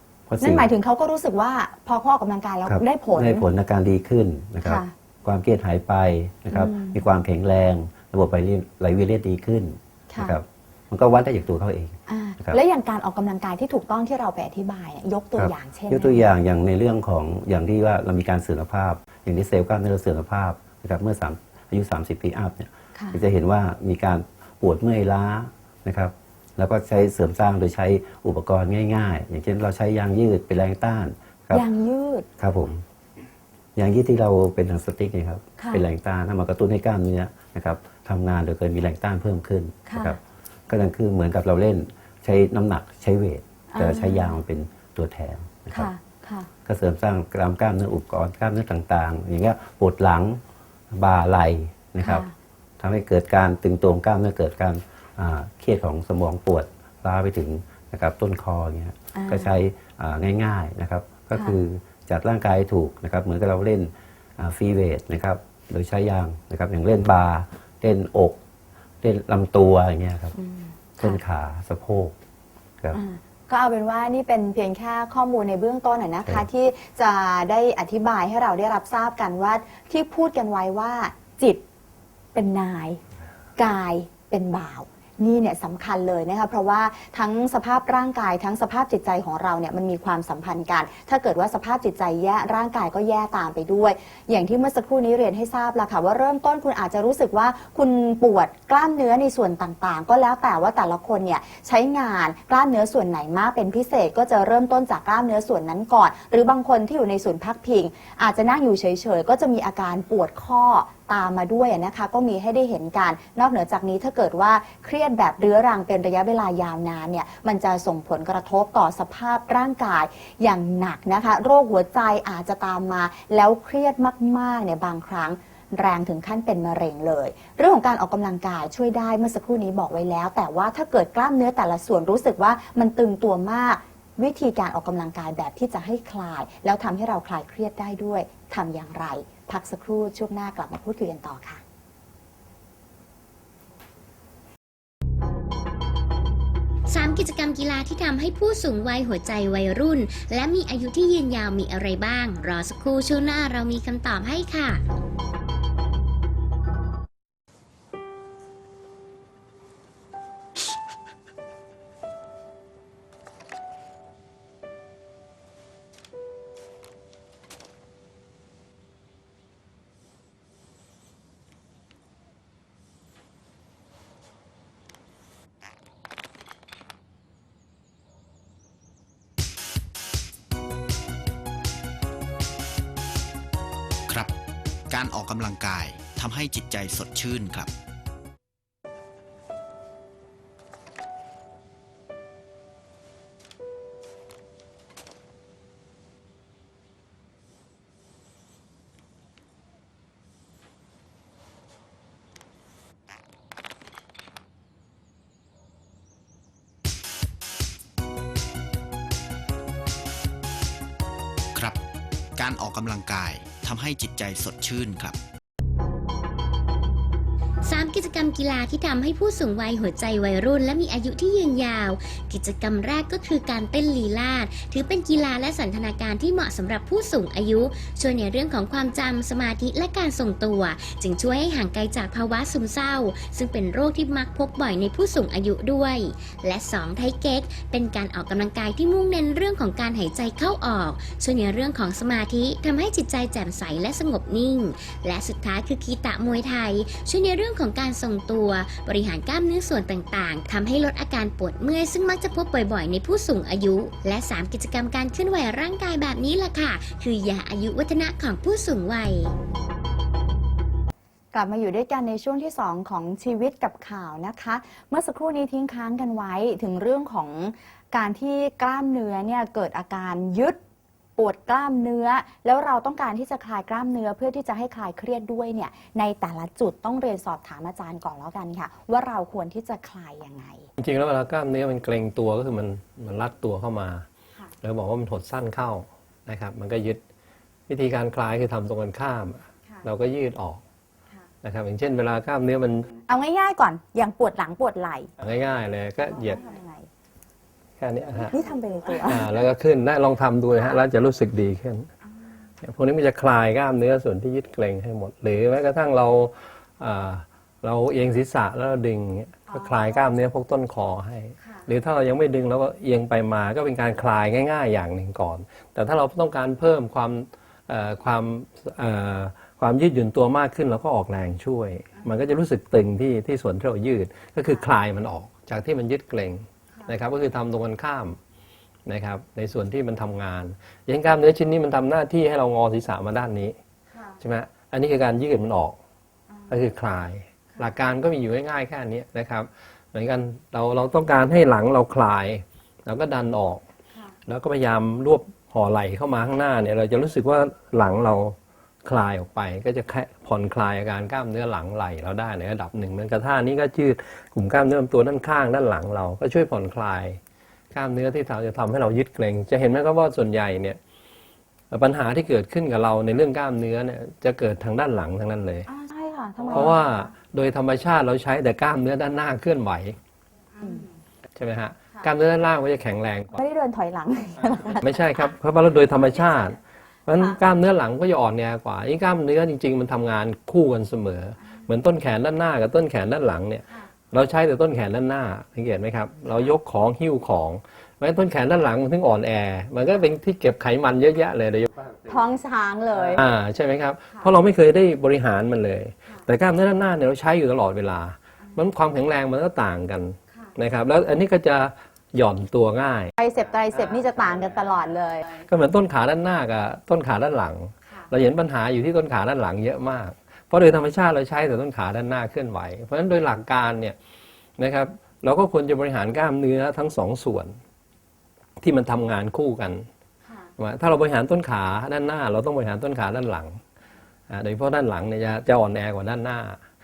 เพราะนั่สิ่นงหมายถึงเขาก็รู้สึกว่าพอเขาออกกำลังกายแล้วครับได้ผลได้ผลอาการดีขึ้นนะครับค่ะความเครียดหายไปนะครับอืมมีความแข็งแรง ระบบไหลเวียนไหลเวียนเลือดดีขึ้นค่ะนะครับมันก็วัดได้จากตัวเขาเองอ่านะครับและอย่างการออกกำลังกายที่ถูกต้องที่เราไปอธิบายเนี่ยยกตัวครับอย่างเช่น ยกตัวอย่างอย่างในเรื่องของอย่างที่ว่าเรามีการเสื่อมสภาพ อย่างที่เซลล์กล้ามเนื้อเราเสื่อมสภาพ นะครับเมื่อสามอายุ 30 ปีอัพเนี่ยค่ะจะเห็นว่ามีการปวดเมื่อยล้านะครับแล้วก็ใช้เสริมสร้างโดยใช้อุปกรณ์ง่าย ๆ อย่างเช่นเราใช้ยางยืดเป็นแรงต้านครับยางยืดครับผมยางยืดที่เราเป็นหนังสติ๊กเนี่ยครับค่ะเป็นแรงต้านถ้ามากระตุ้นให้กล้ามเนื้อนะครับทำงานโดยเกิดมีแรงต้านเพิ่มขึ้นค่ะนะครับก็นั่นคือเหมือนกับเราเล่นใช้น้ำหนักใช้เวทแต่อ่าใช้ยางมาเป็นตัวแทนนะครับค่ะค่ะก็เสริมสร้างกล้ามกล้ามเนื้ออุปกรณ์กล้ามเนื้อต่าง ๆ อย่างเงี้ยปวดหลัง บ่าไหล่นะครับค่ะทำให้เกิดการตึงตัวของกล้ามเนื้อเกิดการอ่าเครียดของสมองปวดล้าไปถึงนะครับต้นคออย่างเงี้ยอ่าก็ใช้อ่าง่ายๆนะครับ ก็ค่ะคือจัดร่างกายให้ถูกนะครับ เหมือนกับเราเล่นฟรีเวทนะครับ โดยใช้ยางนะครับ อย่างเล่นบาร์เล่นอก เล่นลำตัวอย่างเงี้ยครับอืมต้นค่ะขาสะโพกครับอ่า ก็เอาเป็นว่านี่เป็นเพียงแค่ข้อมูลในเบื้องต้นนะนะครัคะ บ ที่จะได้อธิบายให้เราได้รับทราบกันว่าที่พูดกันไว้ว่าจิตเป็นนาย กายเป็นบ่าว นี่เนี่ยสำคัญเลยนะคะเพราะว่าทั้งสภาพร่างกายทั้งสภาพจิตใจของเราเนี่ยมันมีความสัมพันธ์กัน ถ้าเกิดว่าสภาพจิตใจแย่ร่างกายก็แย่ตามไปด้วย อย่างที่เมื่อสักครู่นี้เรียนให้ทราบละค่ะว่าเริ่มต้นคุณอาจจะรู้สึกว่าคุณปวดกล้ามเนื้อในส่วนต่างๆ ก็แล้วแต่ว่าแต่ละคนเนี่ยใช้งานกล้ามเนื้อส่วนไหนมากเป็นพิเศษ ก็จะเริ่มต้นจากกล้ามเนื้อส่วนนั้นก่อน หรือบางคนที่อยู่ในศูนย์พักพิง อาจจะนั่งอยู่เฉยๆก็จะมีอาการปวดข้อ ตามมาด้วยนะคะ ก็มีให้ได้เห็นกันนอกเหนือจากนี้ถ้าเกิดว่าเครียดแบบเรื้อรังเป็นระยะเวลายาวนานเนี่ยมันจะส่งผลกระทบต่อสภาพร่างกายอย่างหนักนะคะ โรคหัวใจอาจจะตามมา แล้วเครียดมากๆเนี่ยบางครั้งแรงถึงขั้นเป็นมะเร็งเลย เรื่องของการออกกำลังกายช่วยได้เมื่อสักครู่นี้บอกไว้แล้ว แต่ว่าถ้าเกิดกล้ามเนื้อแต่ละส่วนรู้สึกว่ามันตึงตัวมาก วิธีการออกกำลังกายแบบที่จะให้คลาย แล้วทำให้เราคลายเครียดได้ด้วย ทำอย่างไร พักสักครู่ช่วงหน้ากลับมาพูดคุยกันต่อค่ะสามกิจกรรมกีฬาที่ทำให้ผู้สูงวัยหัวใจวัยรุ่น และมีอายุที่ยืนยาวมีอะไรบ้าง รอสักครู่ช่วงหน้าเรามีคำตอบให้ค่ะ กำลังกายทำให้จิตใจสดชื่นครับ ครับ การออกกำลังกาย ทำให้จิตใจสดชื่นครับ รรมกีฬาที่ทำให้ผู้สูงวัยหัวใจวัยรุ่น และมีอายุที่ยืนยาว กิจกรรมแรกก็คือการเต้นลีลาด ถือเป็นกีฬาและสันทนาการที่เหมาะสำหรับผู้สูงอายุ ช่วยในเรื่องของความจำสมาธิและการทรงตัว จึงช่วยให้ห่างไกลจากภาวะซึมเศร้า ซึ่งเป็นโรคที่มักพบบ่อยในผู้สูงอายุด้วย และ 2 ไทเก๊กเป็นการออกกำลังกายที่มุ่งเน้นเรื่องของการหายใจเข้าออก ช่วยในเรื่องของสมาธิทำให้จิตใจแจ่มใสและสงบนิ่ง และสุดท้ายคือคีตะมวยไทย ช่วยในเรื่องของการทรงงตัว บริหารกล้ามเนื้อส่วนต่างๆทำให้ลดอาการปวดเมื่อยซึ่งมักจะพบบ่อยๆ ในผู้สูงอายุ และ 3 กิจกรรมการเคลื่อนไหวร่างกายแบบนี้ล่ะค่ะ คือยาอายุวัฒนะของผู้สูงวัยกลับมาอยู่ด้วยกันในช่วงที่ 2 ของชีวิตกับข่าวนะคะ เมื่อสักครู่นี้ทิ้งค้างกันไว้ถึงเรื่องของการที่กล้ามเนื้อเนี่ยเกิดอาการยึด ปวดกล้ามเนื้อ แล้วเราต้องการที่จะคลายกล้ามเนื้อเพื่อที่จะให้คลายเครียดด้วยเนี่ยในแต่ละจุดต้องเรียนสอบถามอาจารย์ก่อนแล้วกันค่ะ ว่าเราควรที่จะคลายยังไง จริงๆแล้วเวลากล้ามเนื้อมันเกร็งตัวก็คือมันมันรัดตัวเข้ามาค่ะแล้วบอกว่ามันถดสั้นเข้านะครับ มันก็ยึดวิธีการคลายคือทำตรงกันข้าม เราก็ยืดออกนะครับอย่างเช่นเวลากล้ามเนื้อมัน เอาง่ายๆก่อนอย่างปวดหลังปวดไหล่ง่ายๆเลยก็เหยียดทำยังไง แค่นี้ฮะนี่ทำไปในตัวอ่าแล้วก็ขึ้นได้ลองทำดูนะฮะแล้วจะรู้สึกดีขึ้นเนี่ยพวกนี้มันจะคลายกล้ามเนื้อส่วนที่ยึดเกร็งให้หมด หรือแม้กระทั่งเราอ่าเราเอียงศีรษะแล้วเราดึงเงี้ยก็คลายกล้ามเนื้อพวกต้นคอให้ หรือถ้าเรายังไม่ดึงเราก็เอียงไปมาก็เป็นการคลายง่าย ๆ อย่างหนึ่งก่อน แต่ถ้าเราต้องการเพิ่มความเอ่อความเอ่อความยืดหยุ่นตัวมากขึ้นเราก็ออกแรงช่วย มันก็จะรู้สึกตึงที่ที่ส่วนที่เรายืดก็คือคลายมันออกจากที่มันยึดเกร็ง นะครับก็คือทำตรงกันข้ามนะครับในส่วนที่มันทำงานอย่างเช่นกล้ามเนื้อชิ้นนี้มันทำหน้าที่ให้เรางอศีรษะมาด้านนี้ใช่ไหมอันนี้คือการยืดมันออกก็คือคลาย หลักการก็มีอยู่ง่ายๆแค่นี้นะครับเหมือนกันเราเราต้องการให้หลังเราคลายเราก็ดันออก แล้วก็พยายามรวบห่อไหล่เข้ามาข้างหน้าเนี่ยเราจะรู้สึกว่าหลังเรา คลายออกไปก็จะแค่ผ่อนคลายอาการกล้ามเนื้อหลังไหล่เราได้ในระดับหนึ่งเหมือนกับท่านี้ก็ยืดกลุ่มกล้ามเนื้อลำตัวด้านข้างด้านหลังเราก็ช่วยผ่อนคลายกล้ามเนื้อที่เราจะทำให้เรายึดเกร็งจะเห็นไหมครับว่าส่วนใหญ่เนี่ยปัญหาที่เกิดขึ้นกับเราในเรื่องกล้ามเนื้อเนี่ยจะเกิดทางด้านหลังทั้งนั้นเลยอ่าใช่ค่ะทำไมเพราะว่าโดยธรรมชาติเราใช้แต่กล้ามเนื้อด้านหน้าเคลื่อนไหวใช่ไหมฮะกล้ามเนื้อด้านล่างก็จะแข็งแรงกว่าไม่ได้เดินถอยหลัง ไม่ใช่ครับเพราะว่าเราโดยธรรมชาติเพ ราะฉะนั้นกล้ามเนื้อหลังก็จะอ่อนแอกว่านี่กล้ามเนื้อจริง ๆ มันทำงานคู่กันเสมอ เหมือนต้นแขนด้านหน้ากับต้นแขนด้านหลังเนี่ยเราใช้แต่ต้นแขนด้านหน้าสังเกตไหมครับ เรายกของหิ้วของเพราะฉะนั้นต้นแขนด้านหลังมันถึงอ่อนแอ มันก็เป็นที่เก็บไขมันเยอะแยะเลยโดยเฉพาะท้องช้างเลยอ่าใช่ไหมครับ เพราะเราไม่เคยได้บริหารมันเลย แต่กล้ามเนื้อด้านหน้าเนี่ยเราใช้อยู่ตลอดเวลา มันความแข็งแรงมันก็ต่างกันนะครับ แล้วอันนี้ก็จะ หย่อนตัวง่าย ไตรเสพไตรเสพนี่จะต่างกันตลอดเลย ก็เหมือนต้นขาด้านหน้ากับต้นขาด้านหลัง เราเห็นปัญหาอยู่ที่ต้นขาด้านหลังเยอะมาก เพราะโดยธรรมชาติเราใช้แต่ต้นขาด้านหน้าเคลื่อนไหว เพราะฉะนั้นโดยหลักการเนี่ยนะครับเราก็ควรจะบริหารกล้ามเนื้อทั้งสองส่วน ที่มันทำงานคู่กันว่าถ้าเราบริหารต้นขาด้านหน้า เราต้องบริหารต้นขาด้านหลังอ่าโดยเฉพาะด้านหลังเนี่ยจะจะอ่อนแอกว่าด้านหน้า